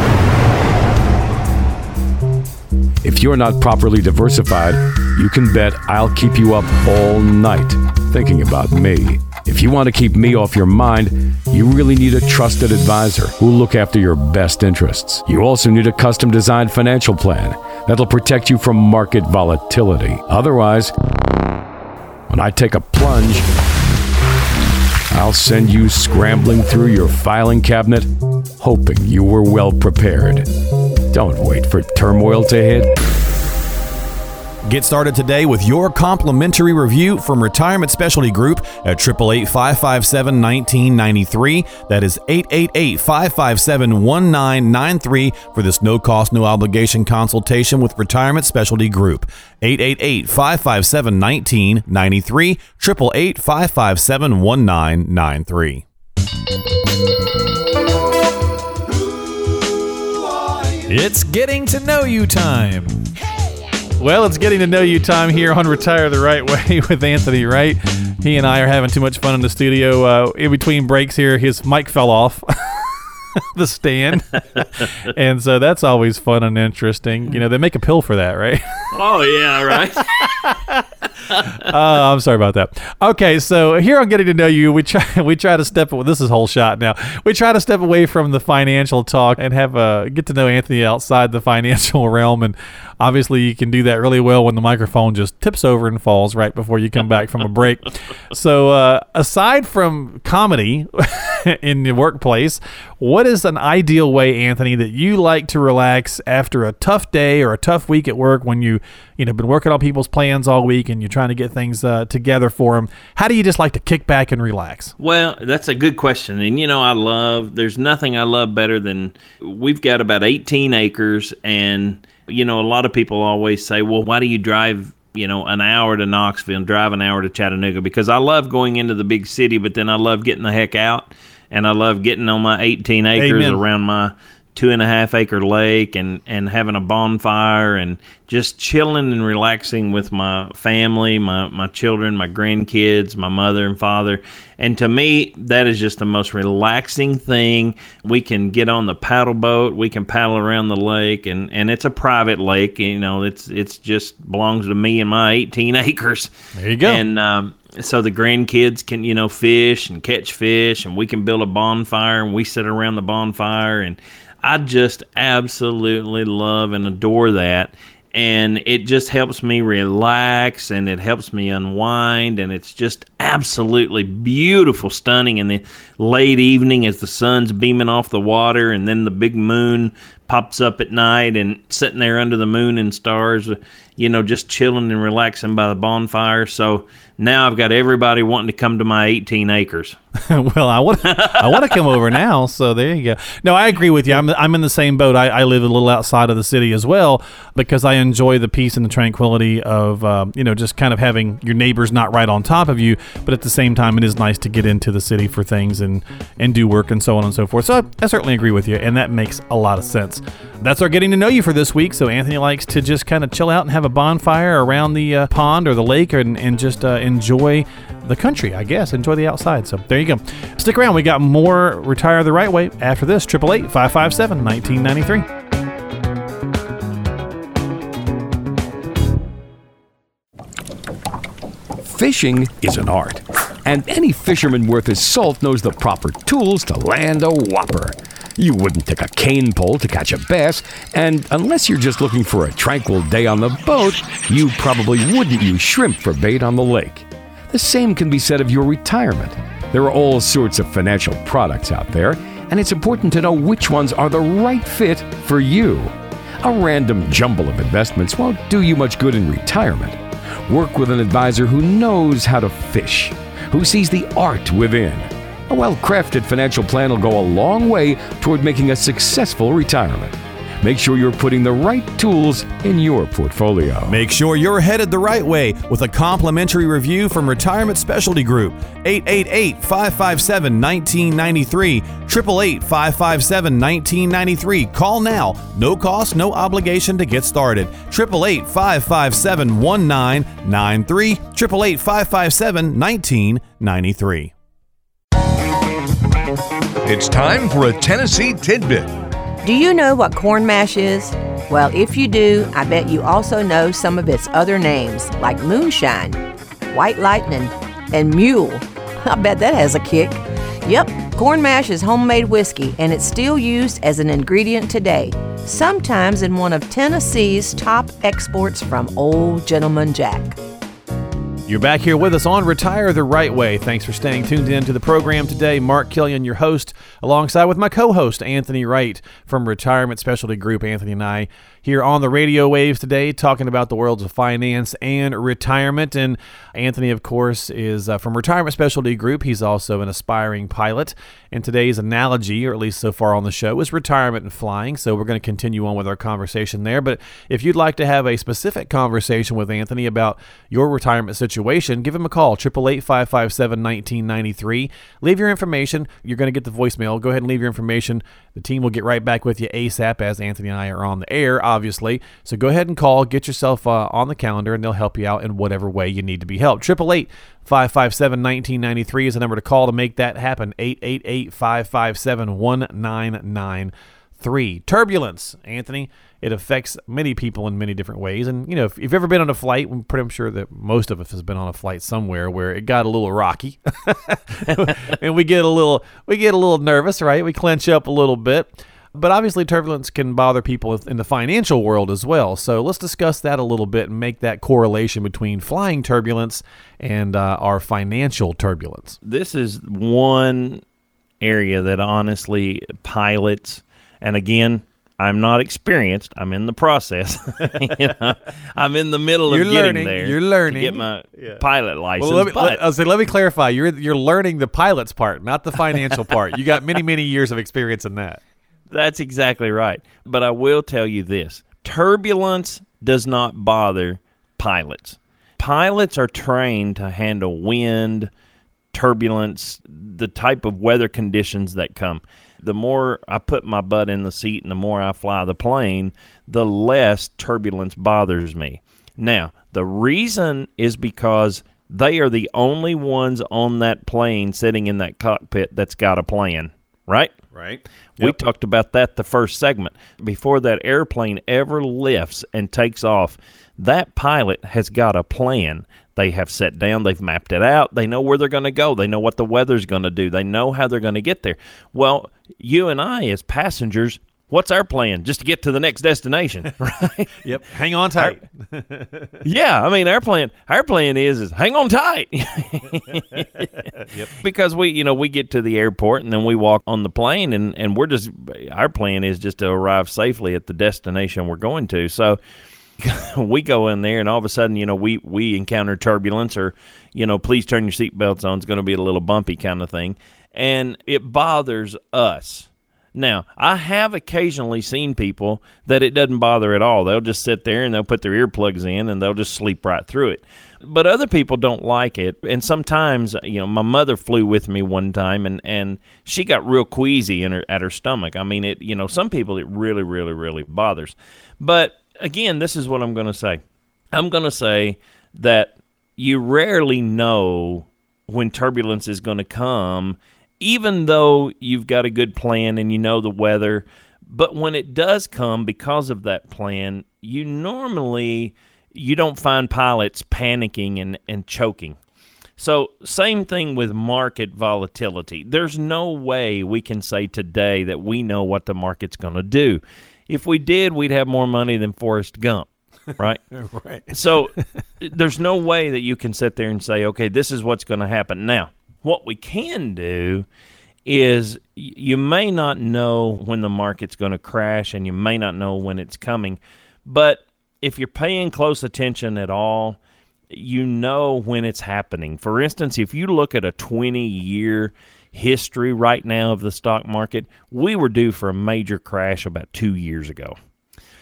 If you're not properly diversified, you can bet I'll keep you up all night thinking about me. If you want to keep me off your mind, you really need a trusted advisor who'll look after your best interests. You also need a custom designed financial plan that'll protect you from market volatility. Otherwise, when I take a plunge, I'll send you scrambling through your filing cabinet, hoping you were well prepared. Don't wait for turmoil to hit. Get started today with your complimentary review from Retirement Specialty Group at 888 557 1993. That is 888 557 1993 for this no cost, no obligation consultation with Retirement Specialty Group. 888 557 1993. 888 557 1993. It's getting to know you time. Well, it's getting to know you time here on Retire the Right Way with Anthony Wright. He and I are having too much fun in the studio. Uh, in between breaks here, his mic fell off. the stand. and so that's always fun and interesting. You know, they make a pill for that, right? Oh, yeah, right. Uh, I'm sorry about that. Okay, so here on getting to know you, we try we try to step. This is whole shot now. We try to step away from the financial talk and have a get to know Anthony outside the financial realm. And obviously, you can do that really well when the microphone just tips over and falls right before you come back from a break. So, uh, aside from comedy in the workplace, what is an ideal way, Anthony, that you like to relax after a tough day or a tough week at work when you you know been working on people's plans all week and you're trying to get things uh, together for them? How do you just like to kick back and relax? Well, that's a good question, and you know I love. There's nothing I love better than we've got about 18 acres, and you know a lot of people always say, well, why do you drive you know, an hour to Knoxville and drive an hour to Chattanooga because I love going into the big city, but then I love getting the heck out and I love getting on my 18 acres Amen. around my two and a half acre lake and, and having a bonfire and just chilling and relaxing with my family, my, my children, my grandkids, my mother and father. And to me, that is just the most relaxing thing. We can get on the paddle boat, we can paddle around the lake, and, and it's a private lake. You know, it's it's just belongs to me and my 18 acres. There you go. And um, so the grandkids can you know fish and catch fish and we can build a bonfire and we sit around the bonfire and i just absolutely love and adore that. And it just helps me relax and it helps me unwind and it's just absolutely beautiful stunning. In the late evening as the sun's beaming off the water and then the big moon pops up at night and sitting there under the moon and stars you know just chilling and relaxing by the bonfire so now I've got everybody wanting to come to my 18 acres. well, I want I want to come over now. So there you go. No, I agree with you. I'm I'm in the same boat. I, I live a little outside of the city as well because I enjoy the peace and the tranquility of uh, you know just kind of having your neighbors not right on top of you, but at the same time it is nice to get into the city for things and and do work and so on and so forth. So I, I certainly agree with you, and that makes a lot of sense. That's our getting to know you for this week. So Anthony likes to just kind of chill out and have a bonfire around the uh, pond or the lake and and just uh, enjoy the country, I guess. Enjoy the outside. So there you go. Stick around. We got more Retire the Right Way after this. 888 557 1993. Fishing is an art, and any fisherman worth his salt knows the proper tools to land a whopper. You wouldn't take a cane pole to catch a bass, and unless you're just looking for a tranquil day on the boat, you probably wouldn't use shrimp for bait on the lake. The same can be said of your retirement. There are all sorts of financial products out there, and it's important to know which ones are the right fit for you. A random jumble of investments won't do you much good in retirement. Work with an advisor who knows how to fish, who sees the art within. A well crafted financial plan will go a long way toward making a successful retirement. Make sure you're putting the right tools in your portfolio. Make sure you're headed the right way with a complimentary review from Retirement Specialty Group. 888 557 1993. 888 557 1993. Call now. No cost, no obligation to get started. 888 557 1993. 888 557 1993. It's time for a Tennessee Tidbit. Do you know what corn mash is? Well, if you do, I bet you also know some of its other names, like moonshine, white lightning, and mule. I bet that has a kick. Yep, corn mash is homemade whiskey, and it's still used as an ingredient today, sometimes in one of Tennessee's top exports from Old Gentleman Jack. You're back here with us on Retire the Right Way. Thanks for staying tuned in to the program today. Mark Killian, your host, alongside with my co-host Anthony Wright from Retirement Specialty Group. Anthony and I here on the radio waves today, talking about the worlds of finance and retirement. And Anthony, of course, is uh, from Retirement Specialty Group. He's also an aspiring pilot. And today's analogy, or at least so far on the show, is retirement and flying. So we're going to continue on with our conversation there. But if you'd like to have a specific conversation with Anthony about your retirement situation, give him a call, 888 557 1993. Leave your information. You're going to get the voicemail. Go ahead and leave your information. The team will get right back with you ASAP as Anthony and I are on the air obviously. So go ahead and call, get yourself uh, on the calendar, and they'll help you out in whatever way you need to be helped. 888 557 1993 is the number to call to make that happen. 888 557 1993. Turbulence, Anthony. It affects many people in many different ways. And, you know, if you've ever been on a flight, I'm pretty sure that most of us has been on a flight somewhere where it got a little rocky. and we get a little we get a little nervous, right? We clench up a little bit. But obviously, turbulence can bother people in the financial world as well. So let's discuss that a little bit and make that correlation between flying turbulence and uh, our financial turbulence. This is one area that honestly pilots, and again, I'm not experienced. I'm in the process. you know, I'm in the middle you're of learning, getting there. You're learning. To get my yeah. pilot license. Well, let me, but, let, I'll say, let me clarify. You're you're learning the pilot's part, not the financial part. You got many many years of experience in that. That's exactly right. But I will tell you this turbulence does not bother pilots. Pilots are trained to handle wind, turbulence, the type of weather conditions that come. The more I put my butt in the seat and the more I fly the plane, the less turbulence bothers me. Now, the reason is because they are the only ones on that plane sitting in that cockpit that's got a plan, right? Right. We talked about that the first segment. Before that airplane ever lifts and takes off, that pilot has got a plan. They have set down, they've mapped it out, they know where they're going to go, they know what the weather's going to do, they know how they're going to get there. Well, you and I, as passengers, what's our plan? Just to get to the next destination, right? yep. Hang on tight. Our, yeah, I mean our plan our plan is is hang on tight. yep. Because we you know we get to the airport and then we walk on the plane and and we're just our plan is just to arrive safely at the destination we're going to. So we go in there and all of a sudden you know we we encounter turbulence or you know please turn your seatbelts on it's going to be a little bumpy kind of thing and it bothers us now, I have occasionally seen people that it doesn't bother at all. They'll just sit there and they'll put their earplugs in and they'll just sleep right through it. But other people don't like it. And sometimes, you know, my mother flew with me one time and, and she got real queasy in her at her stomach. I mean, it, you know, some people it really, really, really bothers. But again, this is what I'm going to say. I'm going to say that you rarely know when turbulence is going to come even though you've got a good plan and you know the weather, but when it does come because of that plan, you normally you don't find pilots panicking and, and choking. So, same thing with market volatility. There's no way we can say today that we know what the market's going to do. If we did, we'd have more money than Forrest Gump, right? right. So, there's no way that you can sit there and say, okay, this is what's going to happen. Now, what we can do is you may not know when the market's going to crash and you may not know when it's coming, but if you're paying close attention at all, you know when it's happening. For instance, if you look at a 20 year history right now of the stock market, we were due for a major crash about two years ago